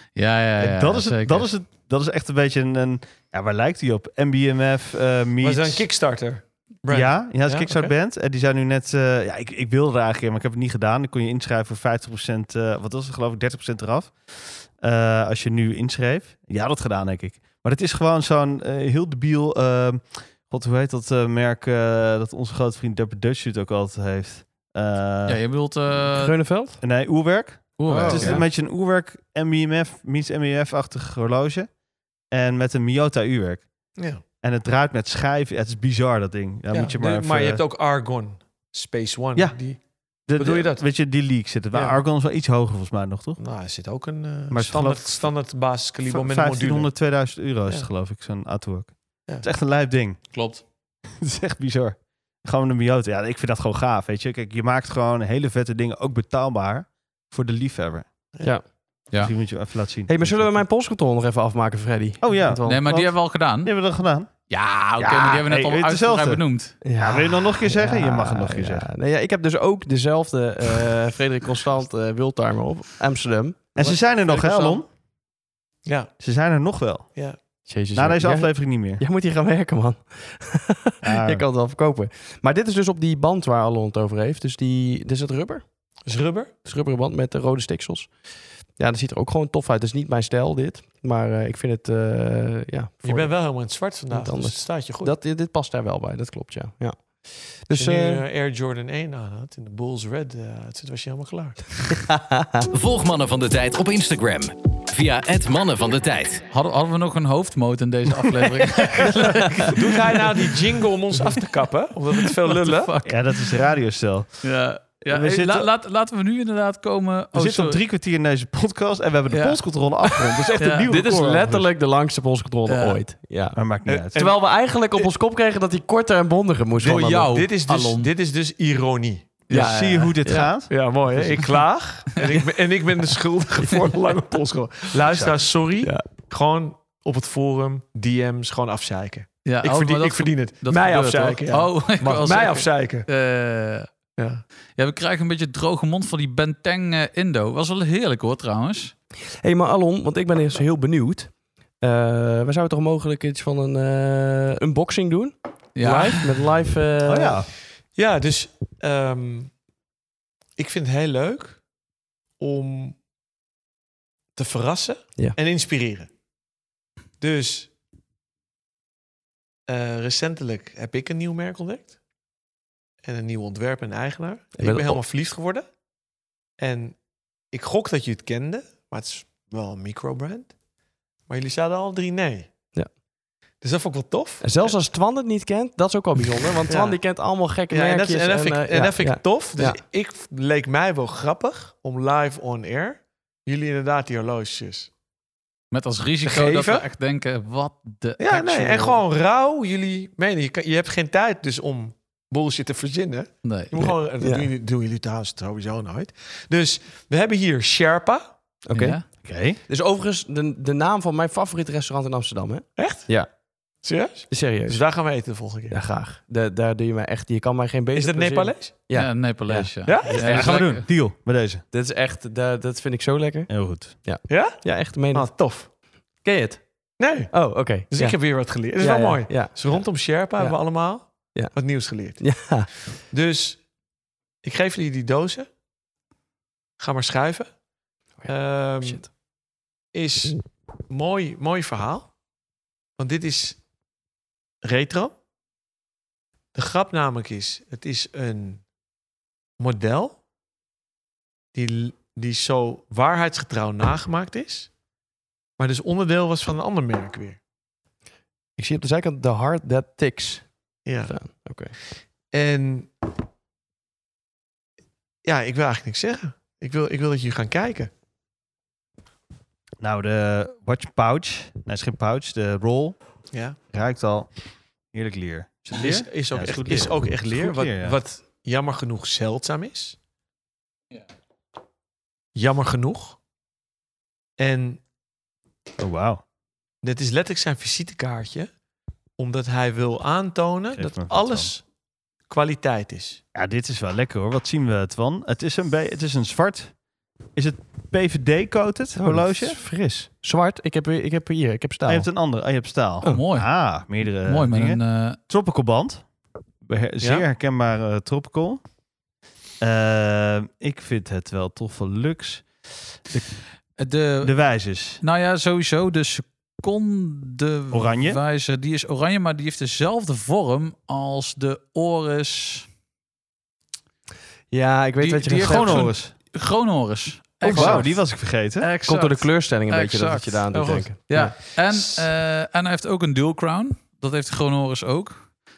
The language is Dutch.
ja, ja, ja, En dat, is zeker. het, dat, is het, dat is echt een beetje een, een- ja, waar lijkt die op? MBMF, eh Maar meets... ze een Kickstarter. brand. Ja, ja, als Ja, Kickstart oké. band. En die zijn nu net... eh, ja, ik, ik wilde er eigenlijk in, maar ik heb het niet gedaan. Dan kon je inschrijven voor 50%, eh, wat was het geloof ik, 30% eraf. Eh, als je nu inschreef. Ja, dat gedaan denk ik. Maar het is gewoon zo'n eh, heel debiel... ehm God, hoe heet dat eh, merk eh, dat onze grote vriend Dapper Dutch het ook altijd heeft? Eh, Ja, Oh, je bedoelt... eh Greunenveld? Nee, Oerwerk. Oh, oerwerk, het is ja. een beetje een oerwerk MIMF, meets MIMF-achtig horloge. En met een Miyota uurwerk. Ja. En het draait met schijven. Ja, het is bizar, dat ding. Daar Ja, moet je maar nee, even- je hebt ook Argon. Space One. Ja. Die, de- bedoel je dat? Weet je, die leak zit het. Maar Ja. Argon is wel iets hoger volgens mij nog, toch? nou, er zit ook een eh, geloof- standaard, standaard basiskaliber met een module. 1500, 2000 euro is het, Ja. geloof ik, zo'n artwork. Ja. Het is echt een lijp ding. Klopt. het is echt bizar. Gewoon een Miyota. Ja, ik vind dat gewoon gaaf, weet je. Kijk, je maakt gewoon hele vette dingen ook betaalbaar voor de liefhebber. Ja. Misschien moet je hem even laten zien. hey, maar zullen we mijn postkantoor nog even afmaken, Freddy? Oh ja. Want Nee, maar wel- die Want- hebben we al gedaan. Die hebben we dat gedaan? Ja, oké, maar die Ja, hebben we net hey, al het is uitgebreid hetzelfde. benoemd. Ja, wil je dan nog een keer zeggen? Ja, Je mag het nog een keer ja. zeggen. Nee, ja, ik heb dus ook dezelfde eh Frederik Constant eh Wildtimer op Amsterdam. En ze zijn er nog, hè, Interessant. Alon? Ja, Ze zijn er nog wel. Jezus, Na ja. deze Jij- aflevering Ah. niet meer. Jij moet hier gaan werken, man. Ja. Je kan het wel verkopen. Maar dit is dus op die band waar Alon het over heeft. Dus die, dit is het rubber. is rubber. Het is rubberen band met de rode stiksels. Ja, dat ziet er ook gewoon tof uit. Het is niet mijn stijl, dit. Maar eh, ik vind het, eh, ja... Je bent wel helemaal in het zwart vandaag. Niet Dus anders. het staat je goed. Dat, dit dit past daar wel bij, dat klopt, ja. ja. Dus, Als je nu eh, eh, Air Jordan 1 aan had en de Bulls Red eh, uitzet, was je helemaal klaar. Volg Mannen van de Tijd op Instagram. Via het Mannen van de Tijd. Hadden, hadden we nog een hoofdmoot in deze aflevering? Doet hij nou die jingle om ons af te kappen? Omdat het veel lullen? Fuck. Ja, dat is de radiostel. Ja, ja We hey, zitten- la- laat, laten we nu inderdaad komen... We Oh, zitten op sorry. drie kwartier in deze podcast en we hebben de Ja. polscontrole afgerond. Dat is echt Ja. een nieuw dit is record. letterlijk de langste polscontrole Ja. ooit. Ja. Maar maakt niet uit. Terwijl we eigenlijk op ons kop kregen dat hij korter en bondiger moest. Door van Alon. jou. dit, is dus, Alon. dit is dus ironie. Dus ja, zie je ja. hoe dit Ja. gaat? Ja, mooi. Dus- Hè? Ik klaag en ik, ben, en ik ben de schuldige voor een lange polschool. Luisteraar, sorry. Ja. Gewoon op het forum, DM's, gewoon afzeiken. Ja, oh, Ik maar verdien, dat ik verdien het. Dat Mij gebeurt, afzeiken. hoor. Ja. Oh, Mag ik wou mij zeggen. afzeiken. Eh, Ja. ja, we krijgen een beetje droge mond van die Benteng eh, Indo. Was wel heerlijk hoor, trouwens. hey, maar Alon, want ik ben eerst heel benieuwd. Eh, we zouden toch mogelijk iets van een eh, unboxing doen? Ja, Live? Met live... eh, oh ja. Ja, dus ehm, ik vind het heel leuk om te verrassen Ja. en inspireren. Dus eh, recentelijk heb ik een nieuw merk ontdekt. En een nieuw ontwerp en eigenaar. ik ben op- helemaal verliefd geworden. En ik gok dat je het kende, maar het is wel een microbrand. Maar jullie zeiden al drie nee. Ja. Dus dat vond ik wel tof. En Zelfs als Twan het niet kent, dat is ook al bijzonder. Want Ja. Twan die kent allemaal gekke Ja, en dat, merkjes. is- en dat vind ik, eh, en ja, dat vind ik ja. tof. Dus Ja. ik leek mij wel grappig om live on air jullie inderdaad die horloges Met als risico dat we Geven? echt denken, wat de Ja, nee. actual- En gewoon rauw jullie menen. Je, kan- je hebt geen tijd dus om bullshit te verzinnen. Nee. Je moet gewoon, dat Ja. doen, jullie, doen jullie thuis sowieso nooit. Dus we hebben hier Sherpa. Oké. Ja? Oké. Dus overigens de, de naam van mijn favoriete restaurant in Amsterdam, hè? Echt? Ja. Serieus? Dus Serieus. daar gaan we eten de volgende keer. Ja, graag. Da- daar doe je mij echt... Je kan mij geen beter Is dat plezier- Nepalees? Ja. Ja, Nepalees, ja. Ja? Ja, dat Ja, is gaan we lekker. doen. Deal. Bij deze. Dit is echt... da- dat vind ik zo lekker. Heel goed. Ja, echt. Meen Ah, tof. Ken je het? Nee. Oh, oké. Dus ja. ik heb weer wat geleerd. Dat is Ja, wel ja, mooi. Ja. Dus rondom Sherpa Ja. hebben we allemaal Ja. wat nieuws geleerd. Ja. Dus ik geef jullie die dozen. Ga maar schuiven. Ehm, Oh Shit. Is mooi, mooi verhaal. Want dit is retro. De grap namelijk is, het is een model die, die zo waarheidsgetrouw nagemaakt is. Maar dus onderdeel was van een ander merk weer. Ik zie op de zijkant The Heart That Ticks Ja. staan. Oké. En ja, ik wil eigenlijk niks zeggen. Ik wil, ik wil dat jullie gaan kijken. Nou, de watch pouch. Nee, het is geen pouch. De roll. Ja. Ruikt al. Heerlijk leer. Is het Is, leer? is, ook, Ja, is echt, goed is leer. ook echt Is leer, goed wat, leer, ja. wat jammer genoeg zeldzaam is. Jammer genoeg. En Oh, wauw. dit is letterlijk zijn visitekaartje, omdat hij wil aantonen Geef me dat wat alles kwaliteit is. Ja, dit is wel lekker hoor. Wat zien we het van? Het is een, be- het is een zwart... Is het PVD-coated horloge? Dat is Fris. Zwart. Ik heb, hier- ik heb hier. Ik heb Ah, staal. je hebt een andere. Ah, je hebt staal. Oh, mooi. Ah, meerdere Mooi, met dingen. een... eh, Tropical band. Beher- Zeer Ja. herkenbaar eh, tropical. Eh, ik vind het wel tof van luxe. de, De wijzers. Nou ja, sowieso de seconde Oranje? wijzer, die is oranje, maar die heeft dezelfde vorm als de Oris Ja, ik weet Die- wat je die heeft gaat zeggen. gewoon Chronoris. Chronoris. Oh, Exact. wauw, die was ik vergeten. Exact. Komt door de kleurstelling een beetje dat Exact. het je daar aan doet Oh, goed. denken. Ja, en, eh, en hij heeft ook een dual crown. Dat heeft de Chronoris ook.